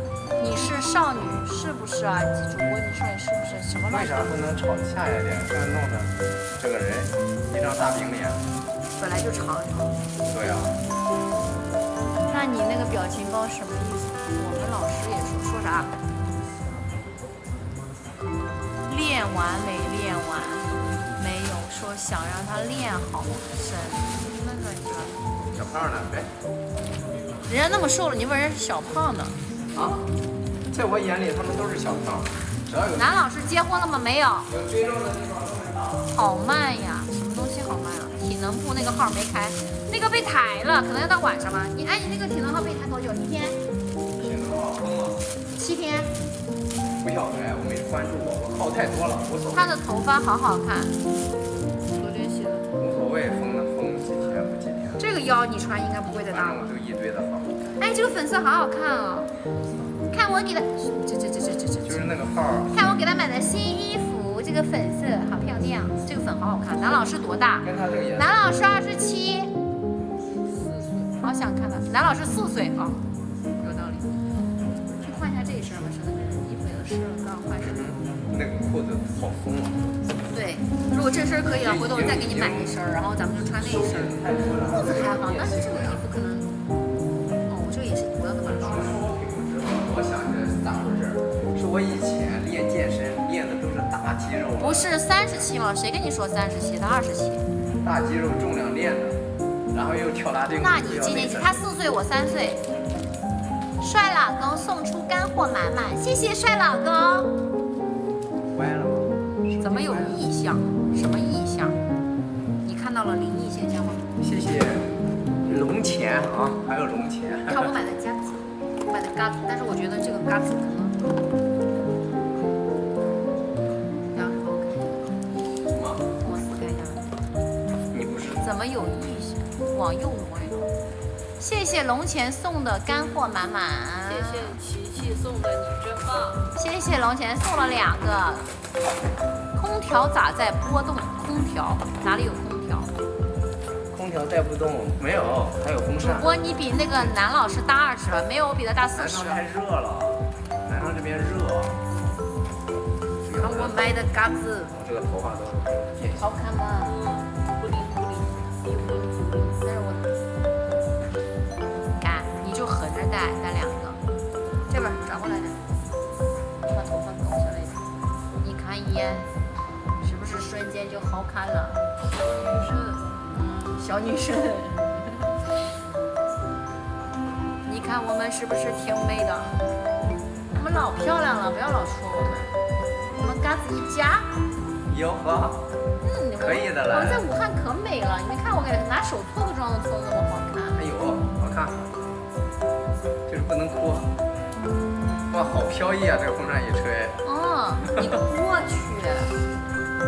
你是少女是不是啊？主播你说你是不是？什么乱为啥不能朝下一点？这样弄的，这个人一张大饼脸。本来就长呀。对呀、那你那个表情包什么意思？我们老师也说说啥？练完没练完？没有说想让他练好深。那个你知道小胖呢？呗。人家那么瘦了，你问人家是小胖呢。啊，在我眼里他们都是小胖，男老师结婚了吗？没有。好慢呀，什么东西好慢啊？体能部那个号没开，那个被抬了，可能要到晚上吧。你哎，你那个体能号被抬多久？一天？体能号封了，七天？不晓得哎，我没关注过，我号太多了，无所谓，他的头发好好看，昨天洗的，无所谓，封了封几天不几天，这个腰你穿应该不会再大了。就一堆的号，哎，这个粉色好好看哦、看我给他，这这这这这这就是那个号，看我给他买的新衣服，这个粉色好漂亮，这个粉好好看。男老师多大？跟他这个颜色男老师二十七，好想看他。男老师四岁啊、有道理。去换一下这一身吧，省得衣服有的湿了，刚换身。那个裤子好松啊，对，如果这身可以了，回头我再给你买一身，然后咱们就穿那一身。裤子还好，但是这个衣服可能，哦，我这个也是不要那么当时说。我给我之后，我想这是咋回事儿？是我以前练健身练的都是大肌肉，不是三十七吗？谁跟你说三十七？他二十七。大肌肉重量练的，然后又跳拉丁舞。那你今年几？他四岁，我三岁。帅老公送出干货满满，谢谢帅老公。歪了吗？怎么有异象？什么异象？你看到了灵异现象吗？谢谢龙钱啊，还有龙钱。看我买的夹子，我买的嘎子，但是我觉得这个嘎子可能，要什么？我撕开一下。你不是怎么有异象？往右挪一挪。谢谢龙钱送的干货满满，谢谢琪琪送的你真棒，谢谢龙钱送了两个。空调咋在波动？空调哪里有空调？空调带不动？没有，还有风扇。主播你比那个男老师大二十了，没有我比他大四十。太热了，南昌这边热。看我买的嘎子，我这个头发都。好看吗？就横着戴，戴两个，这边转过来点，把头发搞下来一点，你看一眼，是不是瞬间就好看了？是嗯，小女生，你看我们是不是挺美的？我们老漂亮了，不要老说我们，我们嘎子一夹。哟呵，嗯，我可以的了我们在武汉可美了，你没看我给拿手搓个妆都搓的那么好看。哎呦，好看，就是不能哭。哇，好飘逸啊！这个风扇一吹，哦，你过去，